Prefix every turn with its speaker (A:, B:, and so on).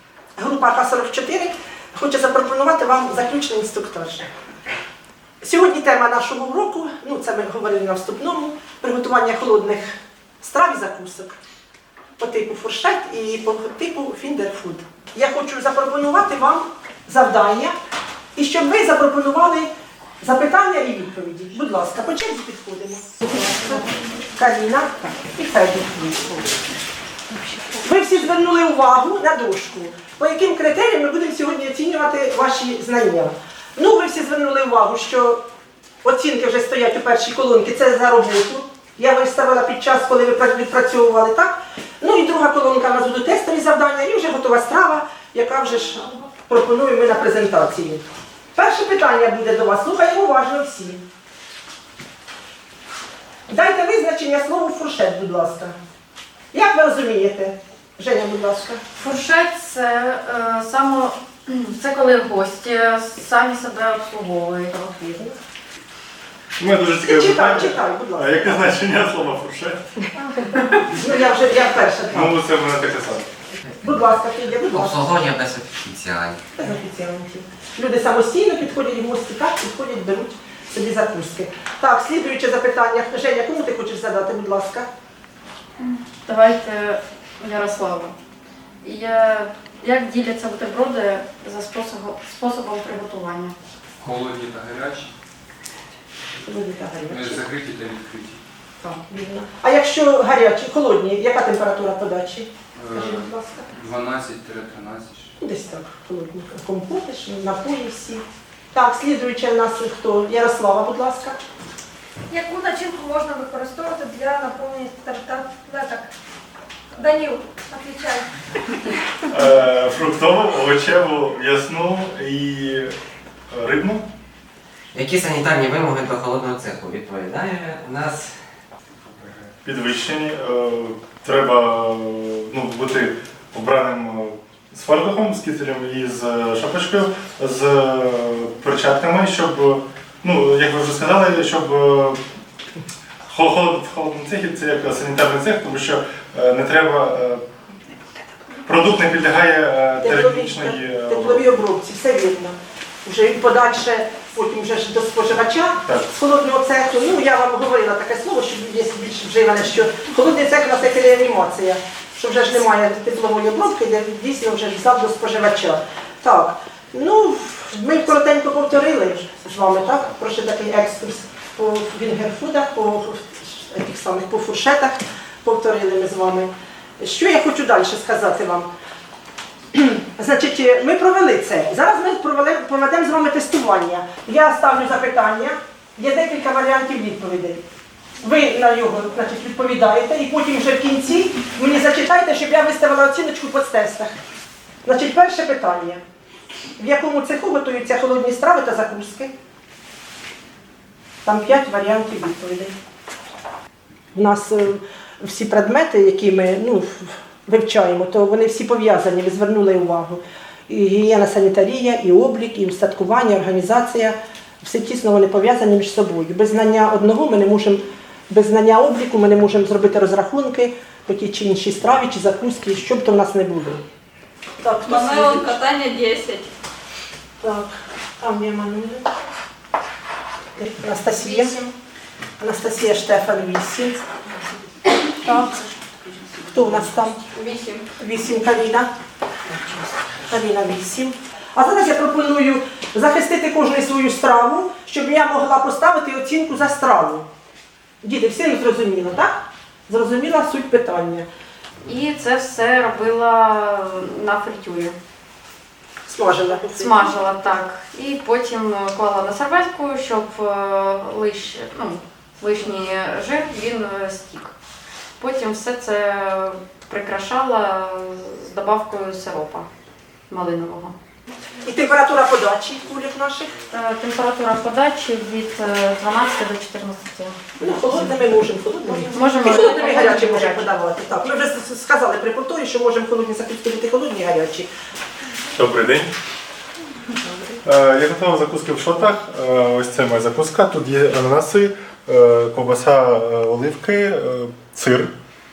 A: група К-44 хоче запропонувати вам заключний інструктаж. Сьогодні тема нашого уроку, ну це ми говорили на вступному, приготування холодних страв і закусок по типу фуршет і по типу фіндерфуд. Я хочу запропонувати вам завдання, і щоб ви запропонували запитання і відповіді. Будь ласка, по черзі підходимо. Каріна і Федір. Ви всі звернули увагу на дошку, по яким критеріям ми будемо сьогодні оцінювати ваші знання. Ну, ви всі звернули увагу, що оцінки вже стоять у першій колонці, це за роботу. Я виставила під час, коли ви відпрацьовували, так? Ну і друга колонка у нас будуть тестові завдання, і вже готова страва, яка вже ж пропонуємо ми на презентації. Перше питання буде до вас. Слухаємо уважно всі. Дайте визначення слову фуршет, будь ласка. Як ви розумієте? Женя, будь ласка.
B: Фуршет це е, само це коли гості самі себе обслуговують.
C: У мене дуже цікаве
A: Читай, читай, будь ласка.
C: А яке значення слова фуршет?
A: Ну я вже я перша.
C: Ну, це в мене таке саме.
A: Будь ласка, Федя, будь ласка.
D: Обслуговування без офіціалів.
A: Без офіціантів. Люди самостійно підходять в гості, так, підходять, беруть собі закуски. Так, слідуюче запитання. Женя, кому ти хочеш задати, будь ласка?
B: Давайте Ярославу. Я, як діляться бутерброди за способом, способом приготування?
E: Холодні та гарячі,
A: Велика
E: е,
A: гаряча.
E: закриті та відкриті.
A: Так, вірно. А якщо гарячі, холодні, яка температура подачі? Скажіть,
E: Е,
A: будь ласка.
E: 12-13.
A: Ну, Десь так, холодні. Компоти, ж, напої всі. Так, слідуюче в нас хто? Ярослава, будь ласка.
F: Яку начинку можна використовувати для наповнення тарталеток? Даніл, відповідай.
C: Е, фруктову, овочеву, м'ясну і е, рибну.
D: Які санітарні вимоги до холодного цеху? Відповідає у нас
C: Підвищені. Е, треба ну, бути обраним е, з фартухом, з кителем і з е, шапочкою, з е, перчатками, щоб, ну, як ви вже сказали, щоб хол- холод- в холодному цехі це як санітарний цех, тому що не треба. Продукт не підлягає термічної
A: тепловій обробці, все вірно. Вже і подальше, потім вже ж до споживача з холодного цеху. Ну, я вам говорила таке слово, що є більш вживане, що холодний цех у нас як реанімація, що вже ж немає теплової обробки, де дійсно вже зад до споживача. Так, ну, ми коротенько повторили з вами, так? Прошу такий екскурс по вінгерфудах, по, тих самих, по фуршетах повторили ми з вами. Що я хочу далі сказати вам? Значить, е, ми провели це. Зараз ми провели, проведемо з вами тестування. Я ставлю запитання, є декілька варіантів відповідей. Ви на нього значить, відповідаєте і потім вже в кінці мені зачитайте, щоб я виставила оціночку по тестах. Значить, перше питання. В якому цеху готуються холодні страви та закуски? Там п'ять варіантів відповідей. У нас е, всі предмети, які ми ну, вивчаємо, то вони всі пов'язані, ви звернули увагу. І гігієна санітарія, і облік, і устаткування, організація. Все тісно вони пов'язані між собою. Без знання одного ми не можемо, без знання обліку ми не можемо зробити розрахунки по тій чи іншій страві, чи закуски, що б то в нас не було. Так, хто
G: катання 10.
A: Так, там є Мануля. Анастасія. Анастасія Штефан 8. Так. Хто у нас там?
G: 8.
A: 8 Каріна. Каріна 8. А зараз я пропоную захистити кожну свою страву, щоб я могла поставити оцінку за страву. Діти, всім зрозуміло, так? Зрозуміла суть питання.
B: І це все робила на фритюрі.
A: Смажила.
B: Смажила так. І потім клала на серветку, щоб е, лиш, ну, лишній жир він е, стік. Потім все це прикрашала з добавкою сиропа малинового.
A: І температура подачі кулік наших.
B: Е, Температура подачі від е, 12 до 14.
A: Ну, холодними можемо, холодними.
B: Можемо
A: І холодними гарячі можемо подавати. Так, ми вже сказали при повторі, що можемо холодні закуски бути холодні і гарячі.
C: Добрий день. Е, Я готував закуски в шотах. Е, Ось це моя закуска. Тут є ананаси, е, ковбаса, е, оливки, е, сир.